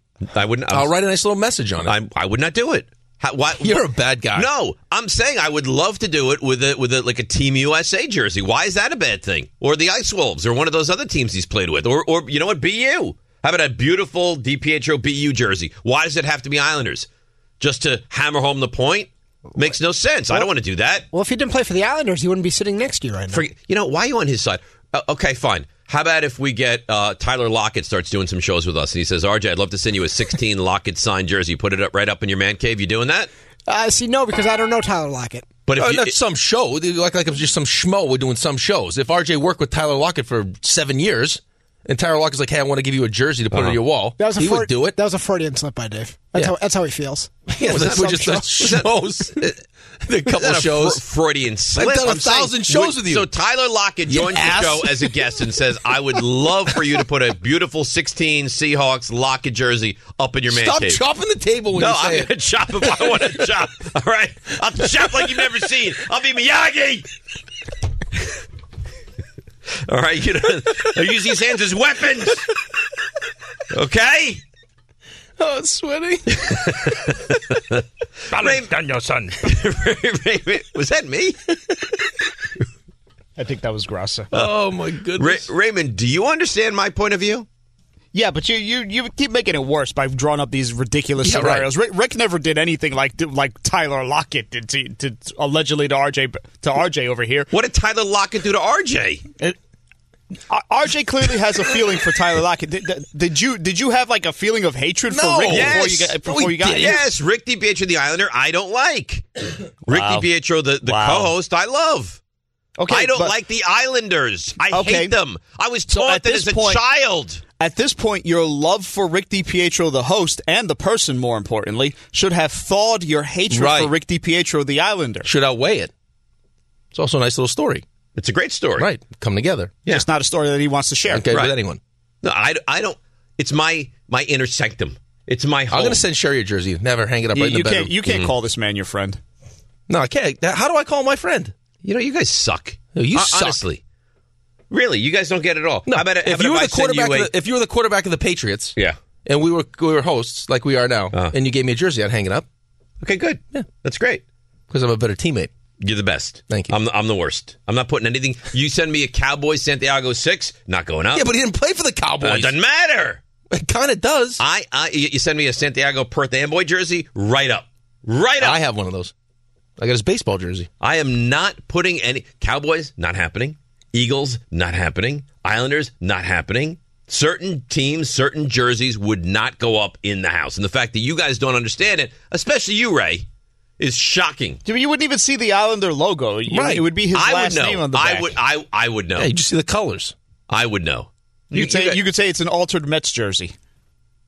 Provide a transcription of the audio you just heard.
I wouldn't. I'll I'm, write a nice little message on it. I'm, I would not do it. How, why, You're a bad guy. No, I'm saying I would love to do it with a with a, like a Team USA jersey. Why is that a bad thing? Or the Ice Wolves, or one of those other teams he's played with, or or you know what, BU. How about a beautiful DiPietro BU jersey? Why does it have to be Islanders? Just to hammer home the point makes no sense. I don't want to do that. Well, if he didn't play for the Islanders, he wouldn't be sitting next to you right now. For, you know why are you on his side? Uh, okay, fine. How about if we get uh, Tyler Lockett starts doing some shows with us, and he says, "RJ, I'd love to send you a 16 Lockett signed jersey. Put it up right up in your man cave. You doing that?" Uh, see, no, because I don't know Tyler Lockett. But if Oh, you, not some show. They act like it was just some schmo. We're doing some shows. If RJ worked with Tyler Lockett for seven years, and Tyler Lockett's like, "Hey, I want to give you a jersey to put Uh-huh. on your wall," That was a he Freud- would do it. That was a Freudian slip by Dave. That's, Yeah. how, that's how he feels. yeah, Was that's that we're just some uh, schmoes. a couple Isn't that a shows. Fre- Freudian slip. done a I'm saying, thousand shows with you. So Tyler Lockett You joins ass. the show as a guest and says, "I would love for you to put a beautiful 16 Seahawks Lockett jersey up in your man Stop cave." chopping the table when no, you say I'm it. gonna chop if I want to chop. All right, I'll chop like you've never seen. I'll be Miyagi. All right, you know, I use these hands as weapons. Okay. Oh, it's sweaty. Ray- Ray- Ray- was that me? I think that was Grassa. Uh, oh my Ra- goodness. Raymond, do you understand my point of view? yeah, but you, you you keep making it worse by drawing up these ridiculous Yeah, right. scenarios. Rick, Rick never did anything like like Tyler Lockett did to, to allegedly to RJ b- to RJ over here. What did Tyler Lockett do to RJ? R- RJ clearly has a feeling for Tyler Lockett. Did, did- did you did you have like a feeling of hatred No. for Rick before Yes. you got No, before he you got didn't. here? Yes, Rick DiPietro, the Islander, I don't like. Rick DiPietro, the, the Wow. co-host, I love. Okay, I don't but- like the Islanders. I Okay. hate them. I was taught at that this as a point- child. At this point, your love for Rick DiPietro, the host, and the person, more importantly, should have thawed your hatred Right. for Rick DiPietro, the Islander. Should outweigh it. It's also a nice little story. It's a great story. Right. Come together. It's Just not a story that he wants to share. Okay, Right. with anyone. No, I, I don't. It's my my inner sanctum. It's my home. I'm going to send Sherry a jersey. Never hang it up You, right in you the bedroom. Mm-hmm. can't you can't call this man your friend. no, I can't. How do I call my friend? You know, you guys suck. No, you suck. Honestly, really, you guys don't get it at all. No, how about, how if about you were I the send you quarterback, a- of the, if you were the quarterback of the Patriots, yeah. Uh. and we were we were hosts like we are now, and you gave me a jersey, I'd hang it up Okay, good. Yeah, that's great. because I'm a better teammate. You're the best. Thank you. I'm the, I'm the worst. I'm not putting anything. You send me a Cowboys Santiago six, not going up. Yeah, but he didn't play for the Cowboys. Uh, it doesn't matter. it kind of does. I, I, I you you send me a Santiago Perth Amboy jersey, right up, right up. I, have one of those. I got his baseball jersey. am not putting any Cowboys not happening, Eagles not happening, Islanders not happening. Certain teams, certain jerseys would not go up in the house, and the fact that you guys don't understand it, especially you, Ray, is shocking. You you wouldn't even see the Islander logo. You- Right. It would be his I last would know. name on the back. I would. I I would know. Hey, did you see the colors? I would know. you, could say, guys- you could say it's an altered Mets jersey.